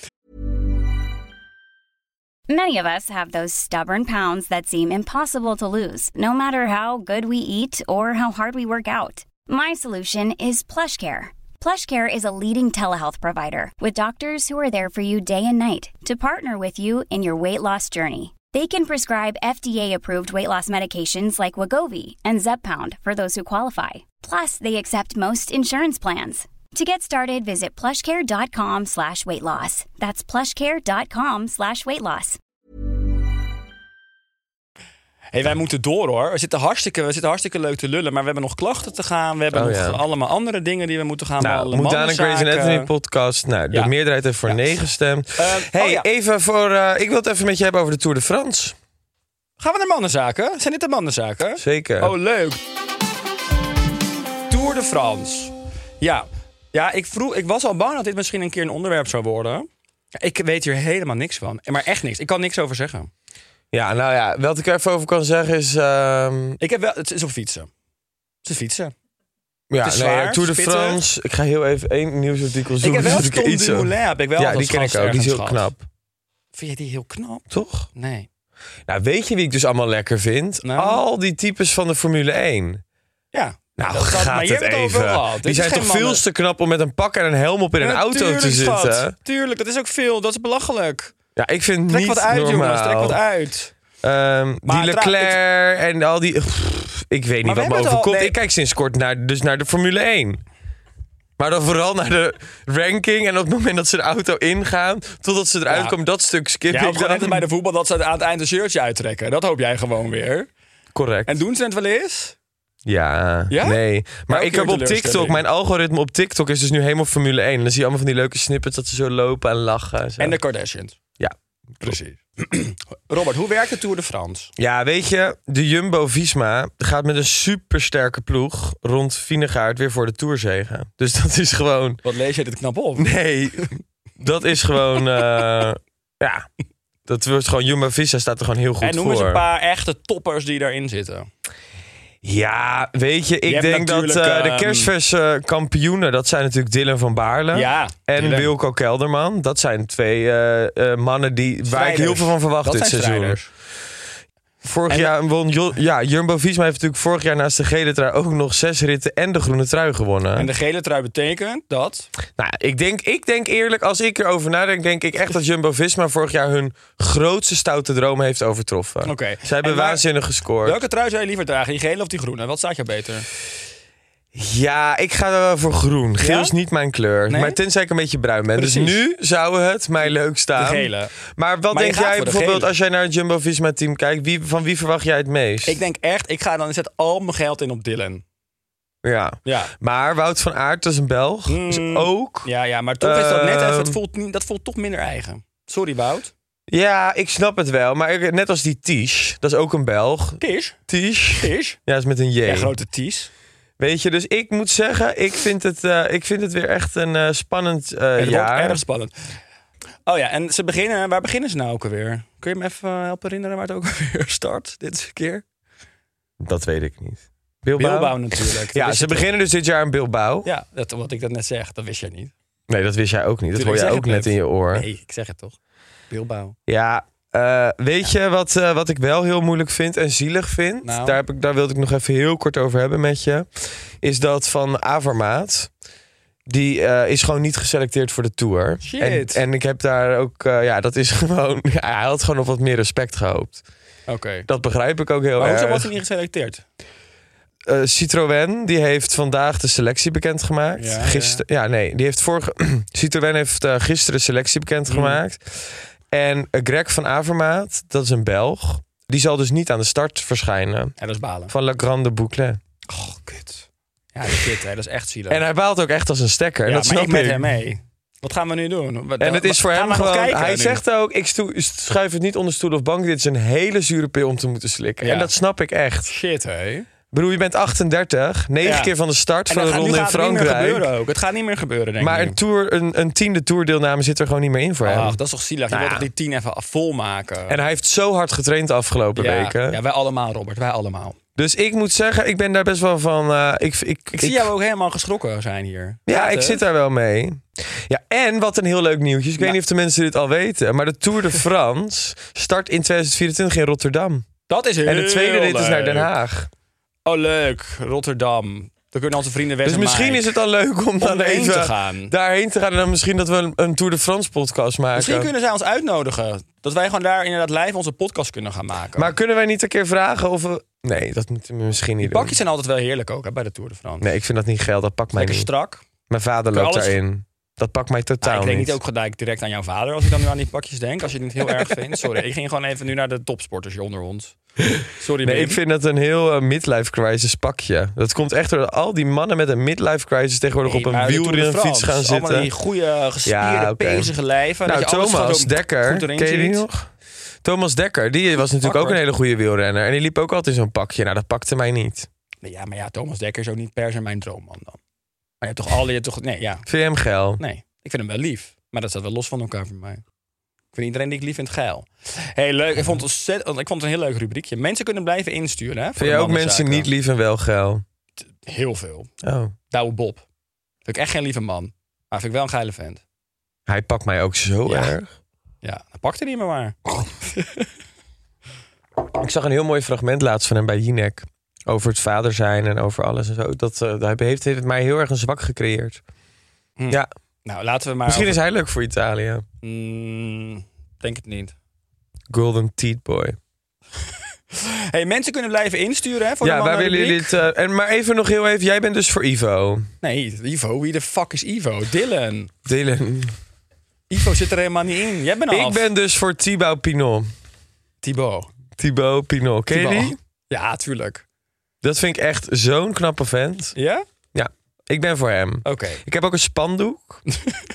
Many of us have those stubborn pounds that seem impossible to lose, no matter how good we eat or how hard we work out. My solution is PlushCare. PlushCare is a leading telehealth provider with doctors who are there for you day and night to partner with you in your weight loss journey. They can prescribe FDA-approved weight loss medications like Wagovi and Zepbound for those who qualify. Plus, they accept most insurance plans. To get started, visit plushcare.com slash weight loss. That's plushcare.com slash weight loss. hey, wij moeten door hoor. We zitten, hartstikke, we zitten hartstikke leuk te lullen, maar we hebben nog klachten te gaan. We hebben Oh, nog ja. allemaal andere dingen die we moeten gaan Nou, behandelen. moet aan een Mannenzaken. Crazy Anatomy podcast. Nou, de Ja. meerderheid heeft voor nee gestemd. Eh, hey, oh ja. even voor... eh, ik wil het even met je hebben over de Tour de France. Gaan we naar mannenzaken? Zijn dit de mannenzaken? Zeker. Oh, leuk. Tour de France. Ja, ja ik, vroeg, ik was al bang dat dit misschien een keer een onderwerp zou worden. Ik weet hier helemaal niks van. Maar echt niks. Ik kan niks over zeggen. Ja, nou ja, wat ik er even over kan zeggen is... ehm, Ik heb wel, het is op fietsen. Het is fietsen. ja, is nee, zwaar, Tour de pittig. France. Ik ga heel even één nieuwsartikel Ik zoeken. heb wel zodat er Tom iets over- Dumoulin. Heb ik wel Ja, als die ken ik gast ook. Die is ergens heel gehad. knap. Vind je die heel knap? Toch? Nee. Nou, weet je wie ik dus allemaal lekker vind? Nou. Al die types van de Formule 1. Ja. Nou, dat- dat- gaat maar je het hebt over even. gehad. Dit die is zijn geen toch mannen- veel te knap om met een pak en een helm op in een auto te Natuurlijk, zitten? schat. Tuurlijk, dat is ook veel. Dat is belachelijk. Ja, ik vind Trek niet wat uit, normaal. jongens. Trek wat uit. Ehm, die Maar Leclerc en al die... Pff, ik weet niet we wat me hebben het al- overkomt. nee. Ik kijk sinds kort naar, dus naar de Formule 1. Maar dan vooral naar de ranking. En op het moment dat ze de auto ingaan, totdat ze eruit Ja. komen, dat stuk skip Jij ik hoopt gewoon dan. net als bij de voetbal dat ze aan het eind een shirtje uittrekken. Dat hoop jij gewoon weer. Correct. En doen ze het wel eens? Ja, Ja? nee. Maar Elke ik heb keer op TikTok, teleurstelling. mijn algoritme op TikTok is dus nu helemaal Formule 1. En dan zie je allemaal van die leuke snippets dat ze zo lopen en lachen. En, zo. En de Kardashians. Ja. Precies. Robert, hoe werkt de Tour de France? Ja, weet je, de Jumbo-Visma gaat met een supersterke ploeg rond Vinegaard weer voor de Tourzegen. Dus dat is gewoon... Wat lees je dit knap op? Nee, dat is gewoon... eh, ja, dat wordt gewoon... Jumbo-Visma staat er gewoon heel goed en noem eens voor. een paar echte toppers die daarin zitten. Ja, weet je, ik hebt denk dat natuurlijk, eh, de ehm, kerstverse kampioenen... dat zijn natuurlijk Dylan van Baarle. Ja. En Dylan. Wilco Kelderman. Dat zijn twee eh, eh, mannen die, waar ik Strijders. heel veel van verwacht Dat dit zijn seizoen. strijders. Vorig En- jaar won Jo- ja, Jumbo Visma heeft natuurlijk vorig jaar naast de gele trui ook nog zes ritten en de groene trui gewonnen. En de gele trui betekent dat... Nou, ik denk, ik denk eerlijk, als ik erover nadenk, denk ik echt dat Jumbo Visma vorig jaar hun grootste stoute droom heeft overtroffen. Oké. Ze hebben En waar- waanzinnig gescoord. Welke trui zou je liever dragen? Die gele of die groene? Wat staat jou beter? Ja, ik ga er wel voor groen. Geel Ja? is niet mijn kleur. Nee? Maar tenzij ik een beetje bruin ben. Dus Precies. nu zou het mij leuk staan. De gele. Maar wat Maar je denk gaat jij voor de bijvoorbeeld gele. als jij naar het Jumbo Visma team kijkt? Wie, van wie verwacht jij het meest? Ik denk echt, ik ga dan zet al mijn geld in op Dylan. Ja. Ja. Maar Wout van Aert, dat is een Belg. Is Mm. ook. Ja. Ja, ja, maar toch is dat net even, het Ehm. voelt, niet- dat voelt toch minder eigen. Sorry, Wout. ik snap het wel. Maar ik- net als die Tisch, dat is ook een Belg. Tish, Tisch. Tish. Ja, is met een J. Ja, grote Ties. Weet je, dus ik moet zeggen, ik vind het, eh, ik vind het weer echt een eh, spannend eh, Het jaar. wordt erg spannend. Oh ja, en ze beginnen, waar beginnen ze nou ook alweer? Kun je me even eh, helpen herinneren waar het ook alweer start, dit keer? Dat weet ik niet. Bilbao? Bilbao Ja, natuurlijk. Dat ze wist je beginnen dus dit jaar in Bilbao. toch? Ja, dat, wat ik dat net zeg, dat wist jij niet. Nee, dat wist jij ook niet. Dat Tuurlijk, hoor jij ik ook zeg net het in je oor. Nee, ik zeg het toch. Bilbao. Ja, eh, weet je wat, eh, wat ik wel heel moeilijk vind en zielig vind? Nou. Daar, heb ik, daar wilde ik nog even heel kort over hebben met je. Is dat van Avermaat. Die eh, is gewoon niet geselecteerd voor de Tour. Shit. En, en ik heb daar ook... eh, ja, dat is gewoon... hij had gewoon op wat meer respect gehoopt. Oké. Dat begrijp ik ook heel Maar hoezo erg. was hij niet geselecteerd? Eh, Citroën die heeft vandaag de selectie bekendgemaakt. Ja, Gister, ja. nee, die heeft vorige. Citroën heeft eh, gisteren de selectie bekendgemaakt. Mm. En eh, Greg van Avermaat, dat is een Belg, die zal dus niet aan de start verschijnen Ja, dat is balen. van La Grande Boucle. Oh, kut. Ja, shit, hè, dat is echt zielig. En hij baalt ook echt als een stekker. En ja, dat maar snap ik met ik. hem mee. Wat gaan we nu doen? Wat- En het is voor gaan hem we nog gewoon. kijken Hij nu? zegt ook: ik stoe- schuif het niet onder stoel of bank. Dit is een hele zure pil om te moeten slikken. Ja. En dat snap ik echt. Shit, hé. Ik bedoel, je bent 38, 9 Ja. keer van de start En van dan de gaat, nu ronde in gaat het niet meer Frankrijk. gebeuren ook. Het gaat niet meer gebeuren, denk Maar ik. een, tour, een, een tiende toerdeelname zit er gewoon niet meer in voor hem. Ah, Ach, dat is toch zielig. Je Nou wilt toch ja. die tien even volmaken. En hij heeft zo hard getraind de afgelopen ja, weken. ja, wij allemaal, Robert. Wij allemaal. Dus ik moet zeggen, ik ben daar best wel van. eh, ik, ik, Ik zie jou ook helemaal geschrokken zijn hier. Ja, Gaat ik het? zit daar wel mee. Ja, en wat een heel leuk nieuwtje. Ik weet niet of de mensen dit al weten. Maar de Tour de France start in 2024 in Rotterdam. Dat is heel En de tweede rit is naar Den leuk. Haag. Oh, leuk. Rotterdam. Dan kunnen onze vrienden weg. Dus misschien is het al leuk om dan heen even te gaan. daarheen te gaan. En dan misschien dat we een, een Tour de France podcast maken. Misschien kunnen zij ons uitnodigen. Dat wij gewoon daar inderdaad live onze podcast kunnen gaan maken. Maar kunnen wij niet een keer vragen of we... Nee, dat moeten we misschien niet doen. Bakjes zijn altijd wel heerlijk ook hè, bij de Tour de France. Nee, ik vind dat niet geld. Dat pakt mij Lekker niet. strak. Mijn vader Kun je loopt alles- daarin. Dat pakt mij totaal Nou, ik denk niet. niet ook gelijk direct aan jouw vader als ik dan nu aan die pakjes denk. Als je het niet heel erg vindt. Sorry, ik ging gewoon even nu naar de topsporters hier onder ons. Sorry, Nee, Wim. ik vind dat een heel eh, midlife crisis pakje. Dat komt echt door al die mannen met een midlife crisis tegenwoordig Nee, op een maar de wiel Tour de in een France, fiets gaan Allemaal zitten. die goede, gespierde, Ja, oké. pezige lijven. Nou, dat je alles gewoon Thomas goed Dekker, erin ken je die ziet. nog? Thomas Dekker, die was natuurlijk ook Bakker. een hele goede wielrenner. En die liep ook altijd in zo'n pakje. Nou, dat pakte mij niet. Nee, Ja, maar ja, Thomas Dekker is ook niet per se mijn droomman dan. Maar je hebt toch al je hebt toch... Nee, ja. Vind je hem geil? Nee, ik vind hem wel lief. Maar dat staat wel los van elkaar voor mij. Ik vind iedereen die ik lief vind geil. hey, leuk. Ik vond, het ontzettend, ik vond het een heel leuk rubriekje. Mensen kunnen blijven insturen. Hè, voor Vind je de ook mensen mannenzaken. niet lief en wel geil? Heel veel. Oh, Douwe Bob. Vind ik echt geen lieve man. Maar vind ik wel een geile vent. hij pakt mij ook zo Ja. erg. Ja, dan pakt hij niet meer maar. Ik zag een heel mooi fragment laatst van hem bij Jinek. Over het vader zijn en over alles en zo. Dat, eh, hij heeft, heeft mij heel erg een zwak gecreëerd. Hm. Ja, Nou, laten we maar... Misschien over- is hij leuk voor Italië. Mm, denk het niet. Golden Teat Boy. hey, mensen kunnen blijven insturen hè, voor de ja, wij willen jullie mannenrubriek. het. eh, en maar even nog heel even. Jij bent dus voor Ivo. Nee, Ivo. Wie de fuck is Ivo? Dylan. Dylan. Ivo zit er helemaal niet in. Jij bent al Ik Nou, af. ben dus voor Thibaut Pinot. Thibaut. Thibaut Pinot. Ken je Thibaut. die? Ja, tuurlijk. Dat vind ik echt zo'n knappe vent. Ja? Ja, ik ben voor hem. Oké. Ik heb ook een spandoek.